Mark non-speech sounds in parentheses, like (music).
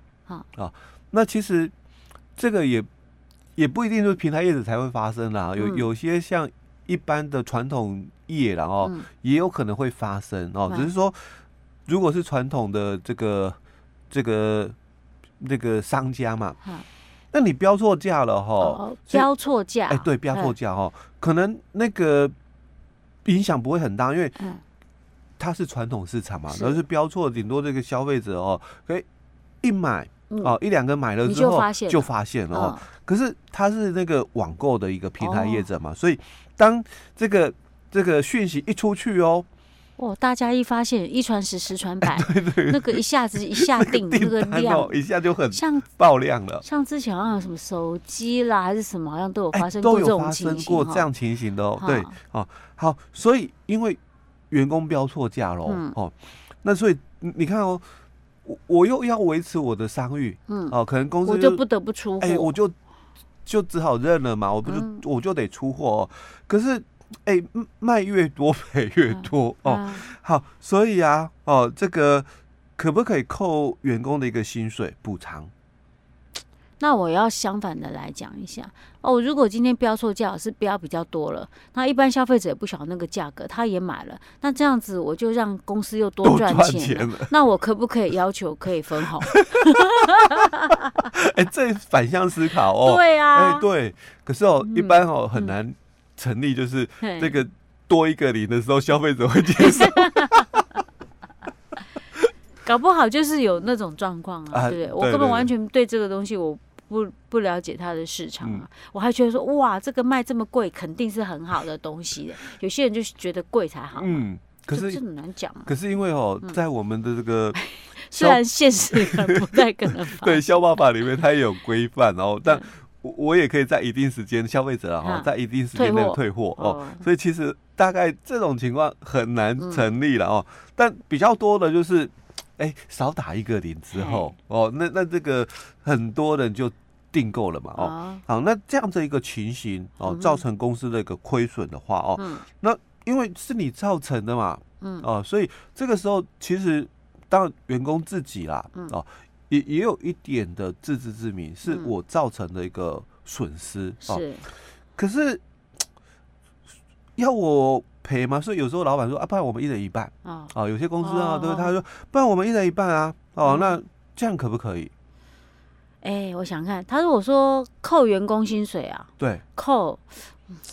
好啊，那其实这个也也不一定是平台业者才会发生啦，有、嗯、有些像一般的传统业然后、嗯、也有可能会发生哦，只是说如果是传统的这个这个那个商家嘛，那你标错价了哈，标错价，哎，对，标错价哈，可能那个影响不会很大，因为它是传统市场嘛，而是标错，顶多这个消费者哦，可以一买。哦，一两个买了之后就发现了。哦。可是他是那个网购的一个平台业者嘛，所以当这个这个讯息一出去哦，哦，大家一发现一传十，十传百，(laughs) 对对，那个一下子一下定 (laughs) 那个量。一下就很像爆量了。像之前好像有什么手机啦还是什么，好像都有发生过这种情形，过这样情形的哦。对，哦，好，所以因为员工标错价喽哦，那所以你看哦。我我又要维持我的商誉，嗯，哦，可能公司我就不得不出货，哎，我就就只好认了嘛，我不就、嗯、我就得出货、哦，可是，哎，卖越多赔越多、嗯、哦，好，所以啊，哦，这个可不可以扣员工的一个薪水补偿？那我要相反的来讲一下哦，如果今天标错价是标比较多了，那一般消费者也不晓得那个价格，他也买了，那这样子我就让公司又多赚钱了。那我可不可以要求可以分红？(laughs) 哎、欸，这反向思考哦。对啊，哎、欸、对，可是哦，嗯、一般哦很难成立，就是这个多一个零的时候，消费者会接受。(laughs) 搞不好就是有那种状况啊，啊，对不对？我根本完全对这个东西我不不了解它的市场啊，嗯、我还觉得说哇，这个卖这么贵，肯定是很好的东西的。(laughs) 有些人就觉得贵才好，嗯，可是这很难讲啊。可是因为哦，在我们的这个、嗯、虽然现实不太可能 (laughs) 对消保法里面它也有规范哦，但我我也可以在一定时间消费者啊，在一定时间内退货。哦，哦，所以其实大概这种情况很难成立了哦，嗯、但比较多的就是。哎，少打一个零之后哦，那那这个很多人就订购了嘛哦，哦，好，那这样的一个情形哦，造成公司的一个亏损的话哦，嗯、那因为是你造成的嘛，嗯。哦，所以这个时候其实当然员工自己啦，嗯、哦，也也有一点的自知之明，是我造成的一个损失、是，可是要我。赔吗？所以有时候老板说啊，不然我们一人一半啊。哦，有些公司啊，对，他说不然我们一人一半啊。哦，那这样可不可以？哎，我想看，他如果说扣员工薪水啊，对，扣。